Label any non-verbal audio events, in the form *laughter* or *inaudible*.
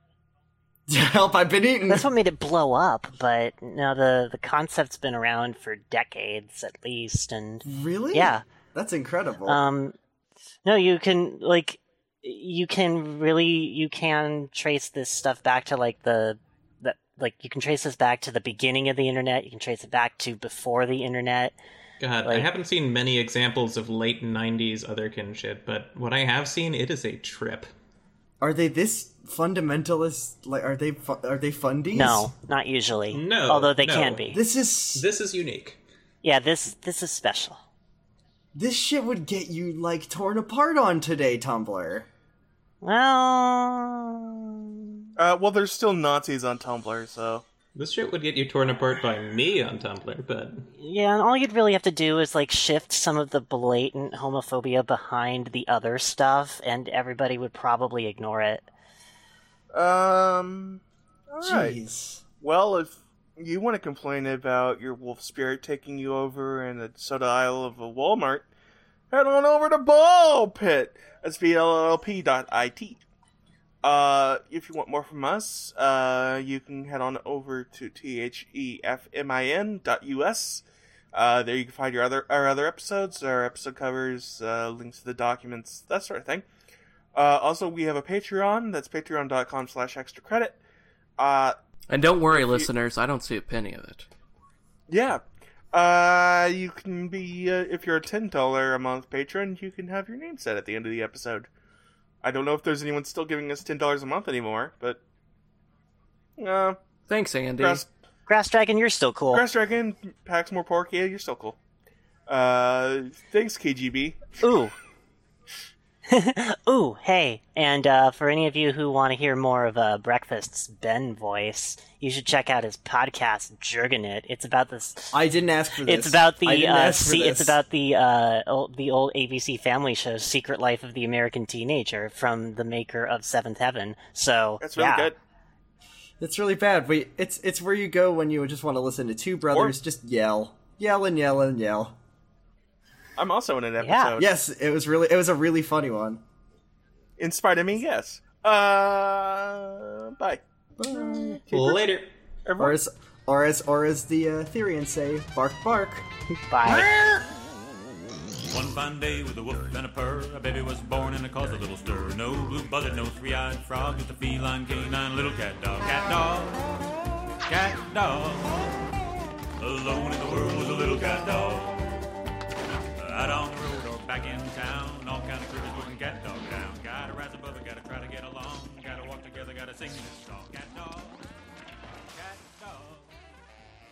Help! I've been eaten. that's what made it blow up but now the the concept's been around for decades at least and really? yeah that's incredible. Um, no, you can like you can really you can trace this stuff back to like the that like you can trace this back to the beginning of the internet. You can trace it back to before the internet. God, I Like- haven't seen many examples of late '90s otherkin shit, but what I have seen, it is a trip. are they this fundamentalist? Like, are they fu- are they fundies? No, not usually. No, although they no. can be. This is This is unique. yeah, this this is special. this shit would get you like torn apart on today Tumblr. Well, Uh, well, there's still Nazis on Tumblr, so This shit would get you torn apart by me on Tumblr, but yeah, and all you'd really have to do is like shift some of the blatant homophobia behind the other stuff, and everybody would probably ignore it. um, all right. Jeez. Well, if you want to complain about your wolf spirit taking you over in the soda aisle of a Walmart, head on over to Ball Pit. That's BLLP.IT. Uh, if you want more from us, uh, you can head on over to E THEFMIN.us. Uh, there you can find your other our other episodes, our episode covers, uh, links to the documents, that sort of thing. Uh, also, we have a Patreon. That's patreon.com slash extra credit. Uh, And don't worry, listeners, I don't see a penny of it. yeah. Uh, you can be uh, if you're a ten dollar a month patron, you can have your name said at the end of the episode. I don't know if there's anyone still giving us ten dollars a month anymore, but uh, Thanks, Andy. Grass, Grass Dragon, you're still cool. Grass Dragon packs more pork. Yeah, you're still cool. Uh, thanks KGB. Ooh. *laughs* Ooh, hey. And uh, for any of you who want to hear more of uh, Breakfast's Ben voice, you should check out his podcast, Jergin It. It's about this. I didn't ask for this. It's about I the didn't uh, ask for se- it's this. about the uh, old, the old ABC Family show, Secret Life of the American Teenager, from the maker of Seventh Heaven. So That's really yeah. good. It's really bad. We it's it's where you go when you just want to listen to two brothers just yell, yell and yell and yell. *laughs* I'm also in an episode. Yeah. Yes, it was really it was a really funny one. In spite of me, yes. Uh, bye. Later. Or as, or as, or as the uh, Therians say, bark, bark. Bye. One fine day with a woof and a purr, a baby was born and it caused a little stir. No blue buzzard, no three-eyed frog, just a feline canine little cat dog. Cat dog, cat dog. Alone in the world was a little cat dog. Out on the road or back in town, all kind of critters wouldn't cat dog down. Gotta rise above it, gotta try to get along, gotta walk together, gotta sing this song. Cat dog.